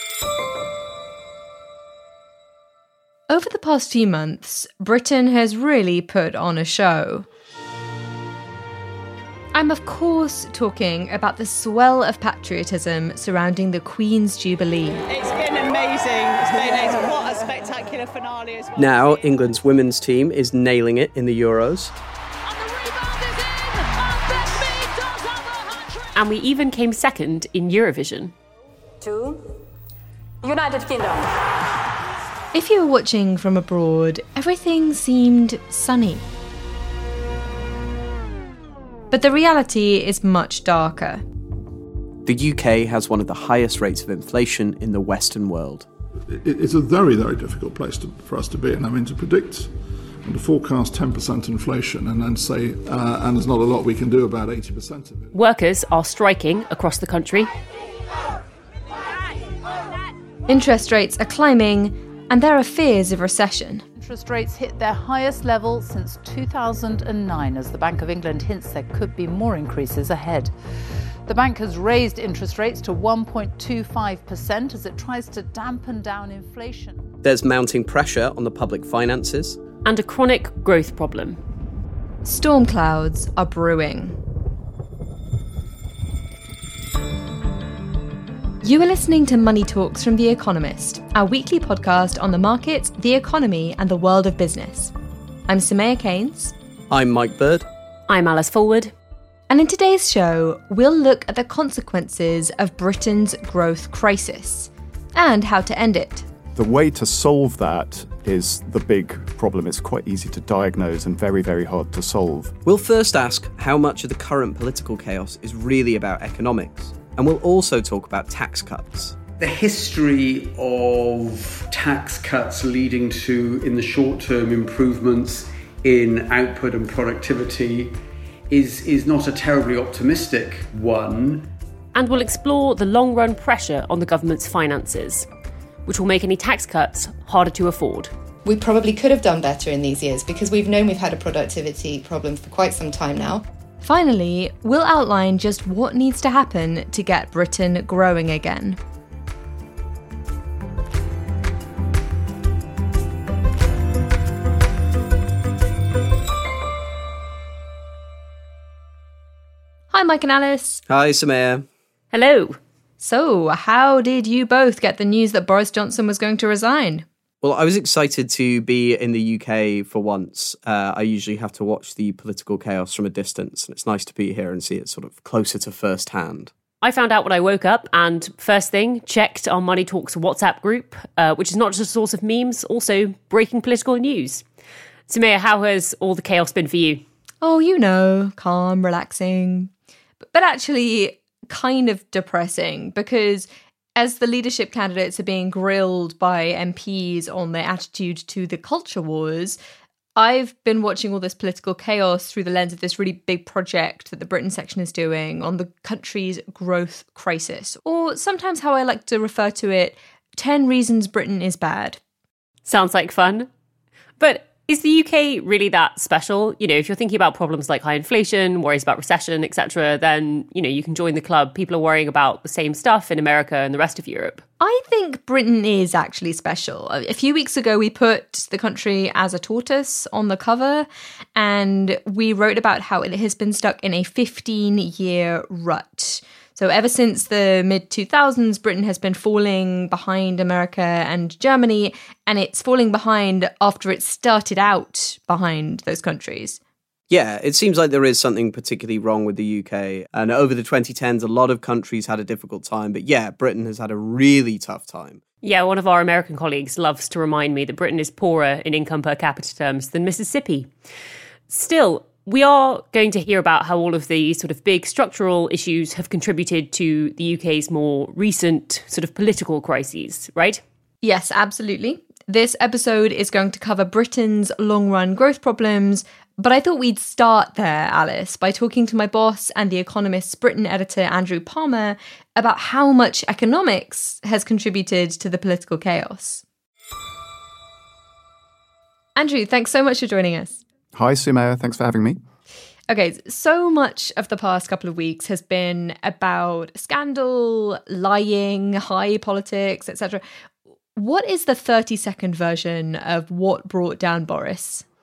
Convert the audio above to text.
Over the past few months, Britain has really put on a show. I'm, of course, talking about the swell of patriotism surrounding the Queen's Jubilee. It's been amazing. It's been amazing. What a spectacular finale as well. Now, England's women's team is nailing it in the Euros. And we even came second in Eurovision. Two, United Kingdom. If you were watching from abroad, everything seemed sunny. But the reality is much darker. The UK has one of the highest rates of inflation in the Western world. It's a very, very difficult place to, for us to be in. I mean, to predict and to forecast 10% inflation and then say, uh, and there's not a lot we can do about 80% of it. Workers are striking across the country. Interest rates are climbing, and there are fears of recession. Interest rates hit their highest level since 2009 as the Bank of England hints there could be more increases ahead. The bank has raised interest rates to 1.25% as it tries to dampen down inflation. There's mounting pressure on the public finances. And a chronic growth problem. Storm clouds are brewing. You are listening to Money Talks from The Economist, our weekly podcast on the markets, the economy, and the world of business. I'm Soumaya Keynes. I'm Mike Bird. I'm Alice Forward. And in today's show, we'll look at the consequences of Britain's growth crisis and how to end it. The way to solve that is the big problem. It's quite easy to diagnose and very, very hard to solve. We'll first ask how much of the current political chaos is really about economics and we'll also talk about tax cuts. The history of tax cuts leading to, in the short term, improvements in output and productivity is, is not a terribly optimistic one. And we'll explore the long run pressure on the government's finances, which will make any tax cuts harder to afford. We probably could have done better in these years because we've known we've had a productivity problem for quite some time now. Finally, we'll outline just what needs to happen to get Britain growing again. Hi, Mike and Alice. Hi, Soumaya. Hello. So, how did you both get the news that Boris Johnson was going to resign? Well, I was excited to be in the UK for once. Uh, I usually have to watch the political chaos from a distance, and it's nice to be here and see it sort of closer to first hand. I found out when I woke up, and first thing, checked our Money Talks WhatsApp group, uh, which is not just a source of memes, also breaking political news. Soumaya, how has all the chaos been for you? Oh, you know, calm, relaxing, but actually kind of depressing because as the leadership candidates are being grilled by MPs on their attitude to the culture wars, I've been watching all this political chaos through the lens of this really big project that the Britain section is doing on the country's growth crisis, or sometimes how I like to refer to it 10 reasons Britain is bad. Sounds like fun. But is the UK really that special? You know, if you're thinking about problems like high inflation, worries about recession, etc., then, you know, you can join the club. People are worrying about the same stuff in America and the rest of Europe. I think Britain is actually special. A few weeks ago, we put the country as a tortoise on the cover, and we wrote about how it has been stuck in a 15 year rut. So, ever since the mid 2000s, Britain has been falling behind America and Germany, and it's falling behind after it started out behind those countries. Yeah, it seems like there is something particularly wrong with the UK. And over the 2010s, a lot of countries had a difficult time. But yeah, Britain has had a really tough time. Yeah, one of our American colleagues loves to remind me that Britain is poorer in income per capita terms than Mississippi. Still, we are going to hear about how all of the sort of big structural issues have contributed to the UK's more recent sort of political crises, right? Yes, absolutely. This episode is going to cover Britain's long run growth problems, but I thought we'd start there, Alice, by talking to my boss and The Economist's Britain editor, Andrew Palmer, about how much economics has contributed to the political chaos. Andrew, thanks so much for joining us. Hi, Soumaya. Thanks for having me. Okay, so much of the past couple of weeks has been about scandal, lying, high politics, etc. What is the 30 second version of what brought down Boris?